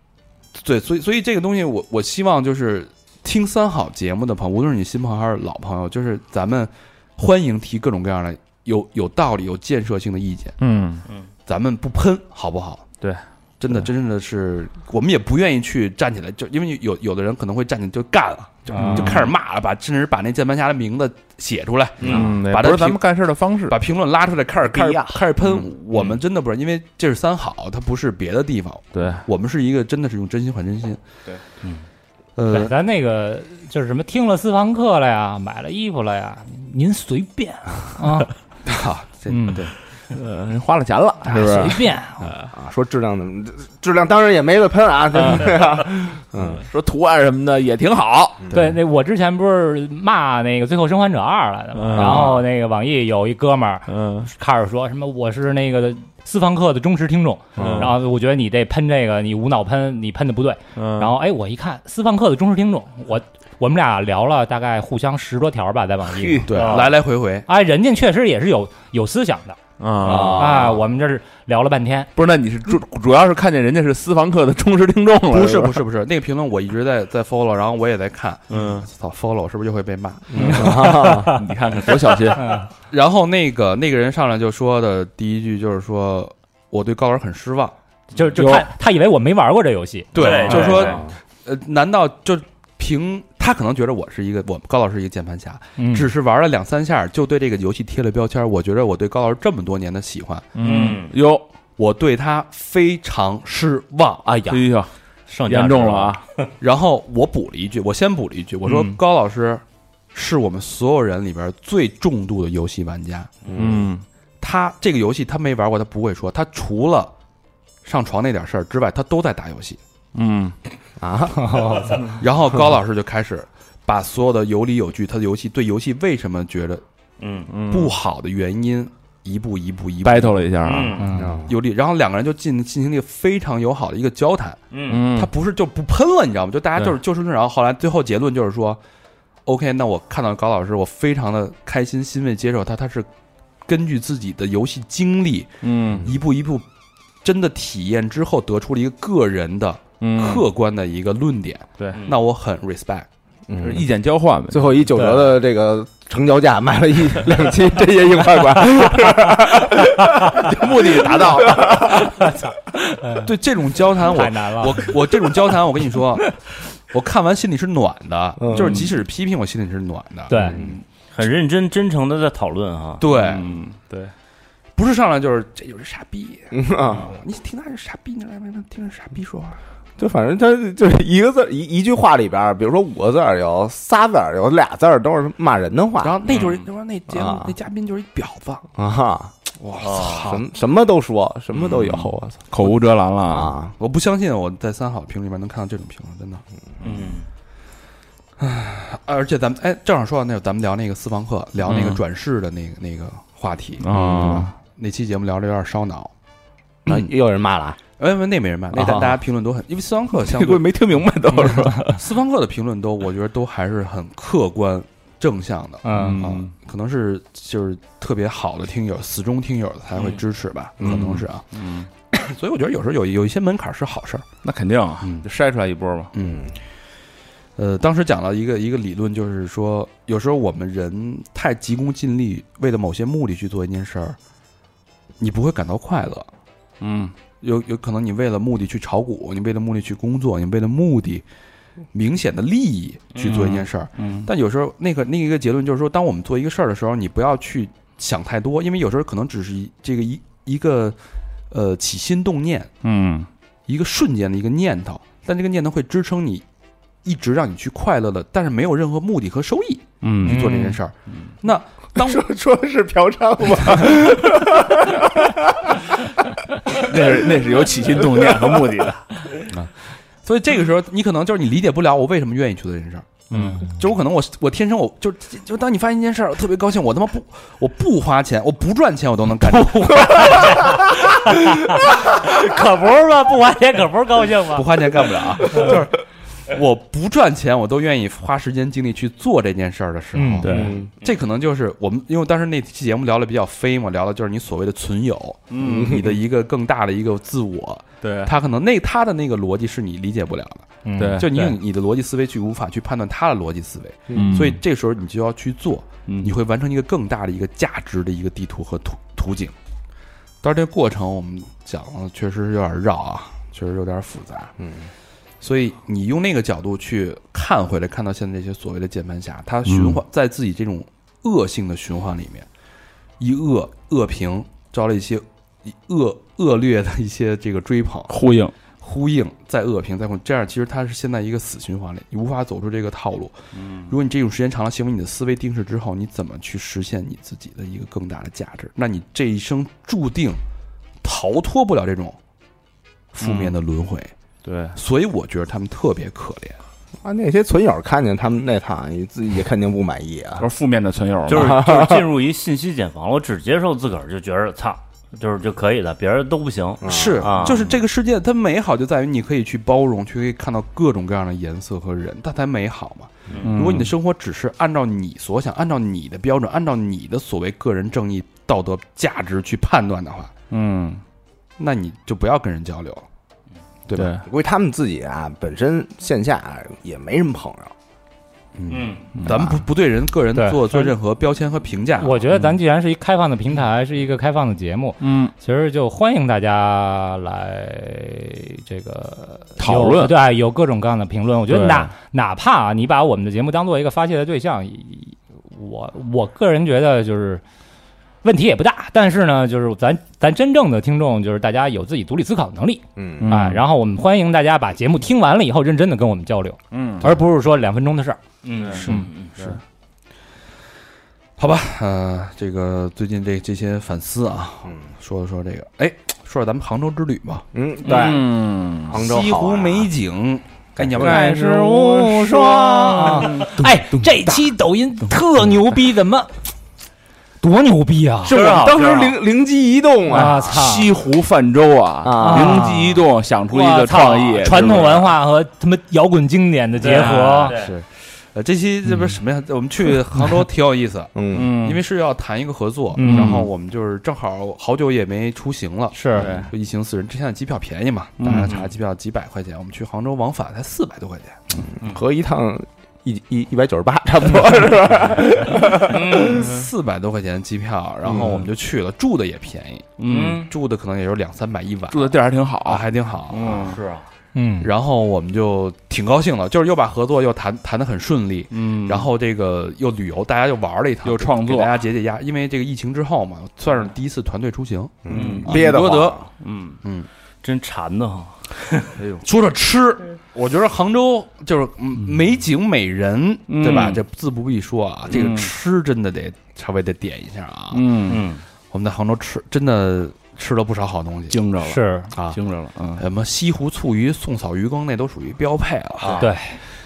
对，所以所以这个东西我，我希望就是听三好节目的朋友，无论是你新朋友还是老朋友，就是咱们欢迎提各种各样的有有道理、有建设性的意见，嗯，咱们不喷，好不好？对，真的真的是我们也不愿意去站起来，就因为有有的人可能会站起来就干了，就、嗯啊就开始骂了，把甚至把那键盘侠的名字写出来，嗯，把把它不是咱评们干事儿的方式，把评论拉出来，开始开不一始样开始喷。我们真的不是，因为这是三好，它不是别的地方，对，我们是一个真的是用真心换真心。对，嗯，呃对，，咱那个就是什么听了私房课了呀，买了衣服了呀，您随便啊， 好，这嗯对，呃，人花了钱了，是不哎随是？便，啊，说质量怎么，质量当然也没得喷啊，对不对啊？嗯，说图案什么的也挺好，对，那我之前不是骂那个《最后生还者二》来的嘛，嗯然后那个网易有一哥们儿嗯，开始说什么我是那个私房课的忠实听众，嗯然后我觉得你这喷这个你无脑喷，你喷的不对。嗯然然后哎，我一看私房课的忠实听众，我我们俩聊了大概互相十多条吧，在网易。对，啊来来回回，哎，人家确实也是有有思想的嗯啊，啊，我们这是聊了半天，不是，那你是主主要是看见人家是私房课的忠实听众了，不是是吧不是不是，那个评论我一直在在 follow，然后我也在看，嗯，操 follow 是不是就会被骂？你看看多小心，然后那个那个人上来就说的第一句就是说我对高玩很失望，就就他他以为我没玩过这游戏，对就是说对呃，难道就凭他可能觉得我是一个我高老师一个键盘侠，嗯只是玩了两三下就对这个游戏贴了标签，我觉得我对高老师这么多年的喜欢，嗯，哟，我对他非常失望，哎呀哎，呦，上价严重值了！啊，然后我补了一句，我先补了一句，我说嗯高老师是我们所有人里边最重度的游戏玩家，嗯他这个游戏他没玩过，他不会说，他除了上床那点事儿之外，他都在打游戏。嗯，啊，然后高老师就开始把所有的有理有据，他的游戏对游戏为什么觉得嗯嗯不好的原因，一步一步一步 battle 了一下啊，嗯嗯有理，然后两个人就进进行了一个非常友好的一个交谈。嗯嗯，他不是就不喷了，你知道吗？就大家就是就事论事。然后后来最后结论就是说，OK，那我看到高老师，我非常的开心、欣慰，接受他，他是根据自己的游戏经历嗯一步一步真的体验之后，得出了一个个人的嗯，客观的一个论点。对嗯那我很 respect。就是嗯意见交换呗，最后以九折的这个成交价买了一两期这些硬块 管，目的达到了，对这种交谈我，嗯太难了，我我这种交谈，我跟你 说，我看完心里是暖的，嗯就是即使是批评，我心里是暖的。嗯对很认真真诚的在讨论哈，对，嗯对，不是上来就是这有人傻逼，啊，你听他是傻逼，你来来来听着傻逼说话。就反正他就是一个字儿一一句话里边儿，比如说五个字儿有仨字儿有俩字儿都是骂人的话然后那就是嗯就说那节目啊那嘉宾就是一婊子，啊哈，我操！什什么都说，什么都有，我操口无遮拦了！嗯啊！我不相信我在三好的评论里面能看到这种评论，真的。嗯，而且咱们哎，正好说到那个，咱们聊那个私房课，聊那个嗯转世的那个、那个话题啊。那期节目聊的有点烧脑，那又有人骂了啊，哎，不那没人骂，那大啊大家评论都很，因为私房课相这对个没听明白都是吧？私房课的评论都，我觉得都还是很客观正向的。嗯，啊嗯，可能是就是特别好的听友、死忠听友才会支持吧，可能是啊。嗯，所以我觉得有时候有有一些门槛是好事儿。那肯定啊嗯，就筛出来一波嘛。嗯，呃，当时讲了一个一个理论，就是说，有时候我们人太急功近利，为了某些目的去做一件事儿，你不会感到快乐。嗯，有有可能你为了目的去炒股，你为了目的去工作，你为了目的明显的利益去做一件事儿。嗯但有时候那个那一个结论就是说，当我们做一个事儿的时候，你不要去想太多，因为有时候可能只是一这个一一个呃起心动念，嗯一个瞬间的一个念头，但这个念头会支撑你，一直让你去快乐的，但是没有任何目的和收益去嗯，做这件事儿。那当说说是嫖娼吗？那是那是有起心动念和目的的。所以这个时候，你可能就是你理解不了我为什么愿意去做这件事儿。嗯就我可能我我天生我就就当你发现一件事儿，我特别高兴，我他妈不我不花钱，我不赚钱，我都能干。可不是吗？不花钱可不是高兴不吗？花钱干不了 啊，就是我不赚钱，我都愿意花时间精力去做这件事儿的时候，嗯对嗯这可能就是我们，因为当时那期节目聊的比较飞嘛，聊的就是你所谓的存有，嗯，你的一个更大的一个自我， 对他可能那他的那个逻辑是你理解不了的，嗯对，就你用你的逻辑思维去无法去判断他的逻辑思维，嗯所以这时候你就要去做，你嗯你会完成一个更大的一个价值的一个地图和图图景。当然，这个过程我们讲了，确实有点绕啊，确实有点复杂。嗯，所以你用那个角度去看回来，看到现在这些所谓的键盘侠，他循环在自己这种恶性的循环里面，一恶恶评，招了一些一恶恶劣的一些这个追捧呼应，呼应，再恶评再呼，这样其实它是现在一个死循环里，你无法走出这个套路。嗯，如果你这种时间长了，形成你的思维定式之后，你怎么去实现你自己的一个更大的价值？那你这一生注定逃脱不了这种负面的轮回。对，所以我觉得他们特别可怜。啊，那些存友看见他们那趟，你自己也肯定不满意啊都。是负面的存友嘛， 就是就是进入一信息茧房，我只接受自个儿，就觉得操，就是就可以了，别人都不行。是啊，就是这个世界它美好就在于你可以去包容，去可以看到各种各样的颜色和人，它才美好嘛。嗯如果你的生活只是按照你所想，按照你的标准，按照你的所谓个人正义、道德价值去判断的话，嗯，那你就不要跟人交流了，对吧？对，估计他们自己啊，本身线下也没什么朋友，嗯，咱们不不对人个人对做做任何标签和评价。我觉得咱既然是一开放的平台，是一个开放的节目，嗯，其实就欢迎大家来这个讨论有对，有各种各样的评论。我觉得对哪哪怕啊，你把我们的节目当做一个发泄的对象，以我我个人觉得就是问题也不大。但是呢，就是咱咱真正的听众，就是大家有自己独立思考的能力嗯嗯啊。然后我们欢迎大家把节目听完了以后，认真的跟我们交流，嗯，而不是说两分钟的事儿。嗯是是，好吧，呃，这个最近这这些反思啊，嗯说了说这个，哎，说说咱们杭州之旅吧，嗯，对，嗯杭州西好湖玩啊美景，哎，你要不要盖世无双。哎，这期抖音特牛逼，怎么多牛逼啊？是啊，当是时啊灵灵机一动啊，啊操！西湖泛舟啊，啊灵机一动想出一我个操创意，传统是不是文化和他妈摇滚经典的结合。对啊呃，这期这不是什么呀？ 我们去杭州挺有意思，嗯，嗯，因为是要谈一个合作，嗯然后我们就是正好好久也没出行了，是，就一行四人。这现在机票便宜嘛，嗯大家查机票几百块钱，我们去杭州往返才四百多块钱。合一趟一一一百九十八，差不多是吧？嗯四百多块钱机票，然后我们就去了，住的也便宜，嗯，住的可能也就两三百一晚，住的地儿还挺好哎啊还挺好。嗯是啊，嗯，然后我们就挺高兴了，就是又把合作又谈谈的很顺利，嗯，然后这个又旅游，大家又玩了一趟，又创作给大家解解压。因为这个疫情之后嘛，算是第一次团队出行。嗯憋得多慌得嗯嗯，真馋的慌。说说吃，我觉得杭州就是嗯美景美人，嗯对吧？这自不必说啊，这个嗯吃真的得稍微得点一下啊。嗯嗯，我们在杭州吃，真的吃了不少好东西惊着了，是啊，惊着了，嗯，什么西湖醋鱼、宋嫂鱼羹，那都属于标配了啊。对，